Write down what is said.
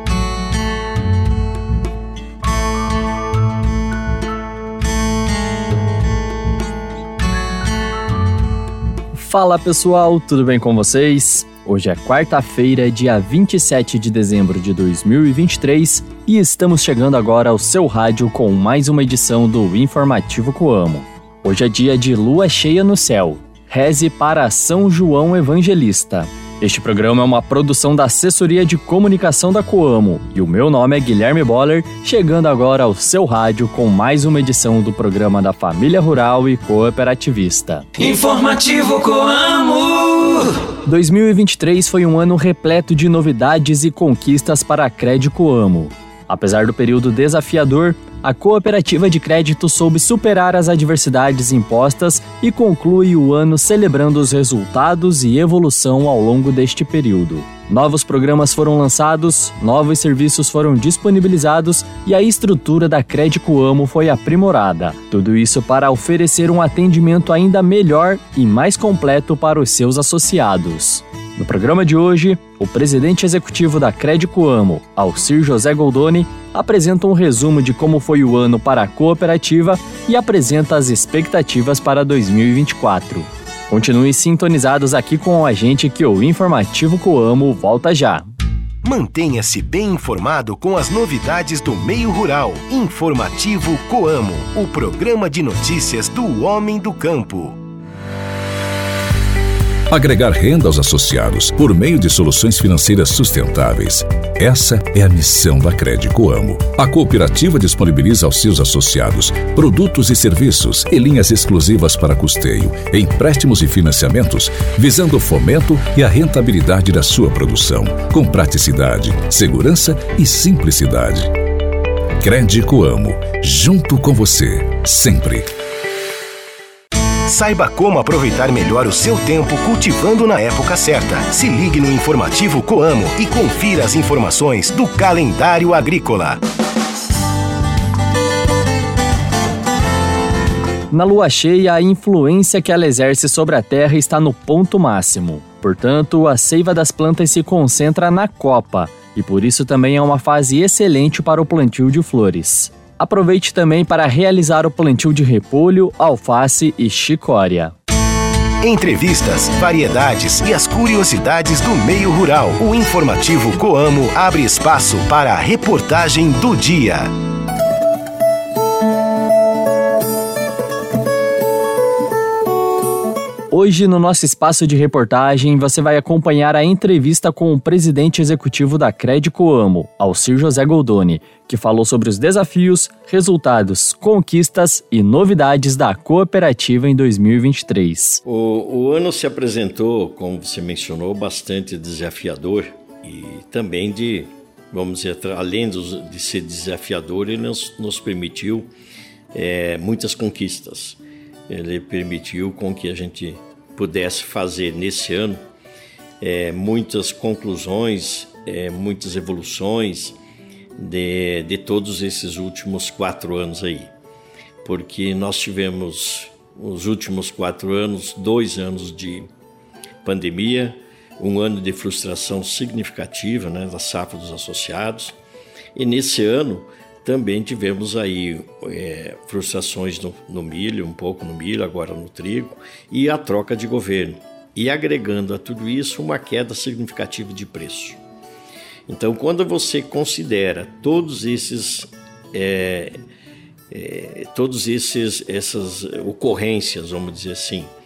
Fala pessoal, tudo bem com vocês? Hoje é quarta-feira, dia 27 de dezembro de 2023 e estamos chegando agora ao seu rádio com mais uma edição do Informativo Coamo. Hoje é dia de lua cheia no céu. Reze para São João Evangelista. Este programa é uma produção da Assessoria de Comunicação da Coamo e o meu nome é Guilherme Boller, chegando agora ao seu rádio com mais uma edição do programa da Família Rural e Cooperativista. Informativo Coamo! 2023 foi um ano repleto de novidades e conquistas para a Crédito Coamo. Apesar do período desafiador, a cooperativa de crédito soube superar as adversidades impostas e conclui o ano celebrando os resultados e evolução ao longo deste período. Novos programas foram lançados, novos serviços foram disponibilizados e a estrutura da Crédito Amo foi aprimorada. Tudo isso para oferecer um atendimento ainda melhor e mais completo para os seus associados. No programa de hoje, o presidente executivo da Crédito Amo, Alcir José Goldoni, apresenta um resumo de como foi o ano para a cooperativa e apresenta as expectativas para 2024. Continue sintonizados aqui com a gente que o Informativo Coamo volta já. Mantenha-se bem informado com as novidades do meio rural. Informativo Coamo, o programa de notícias do homem do campo. Agregar renda aos associados por meio de soluções financeiras sustentáveis. Essa é a missão da Crédito Amo. A cooperativa disponibiliza aos seus associados produtos e serviços e linhas exclusivas para custeio, empréstimos e financiamentos, visando o fomento e a rentabilidade da sua produção, com praticidade, segurança e simplicidade. Crédito Amo, junto com você, sempre. Saiba como aproveitar melhor o seu tempo cultivando na época certa. Se ligue no informativo Coamo e confira as informações do calendário agrícola. Na lua cheia, a influência que ela exerce sobre a terra está no ponto máximo. Portanto, a seiva das plantas se concentra na copa, e por isso também é uma fase excelente para o plantio de flores. Aproveite também para realizar o plantio de repolho, alface e chicória. Entrevistas, variedades e as curiosidades do meio rural. O informativo Coamo abre espaço para a reportagem do dia. Hoje, no nosso espaço de reportagem, você vai acompanhar a entrevista com o presidente executivo da Crédito Amo, Alcir José Goldoni, que falou sobre os desafios, resultados, conquistas e novidades da cooperativa em 2023. O, o ano se apresentou, como você mencionou, bastante desafiador e também de, vamos dizer, além de ser desafiador, ele nos, nos permitiu é, muitas conquistas ele permitiu com que a gente pudesse fazer nesse ano é, muitas conclusões, é, muitas evoluções de, de todos esses últimos quatro anos aí. Porque nós tivemos, os últimos quatro anos, dois anos de pandemia, um ano de frustração significativa né, da safra dos associados, e nesse ano também tivemos aí é, frustrações no, no milho, um pouco no milho, agora no trigo, e a troca de governo. E agregando a tudo isso uma queda significativa de preço. Então, quando você considera todos esses é, é, todos esses essas ocorrências, vamos dizer assim,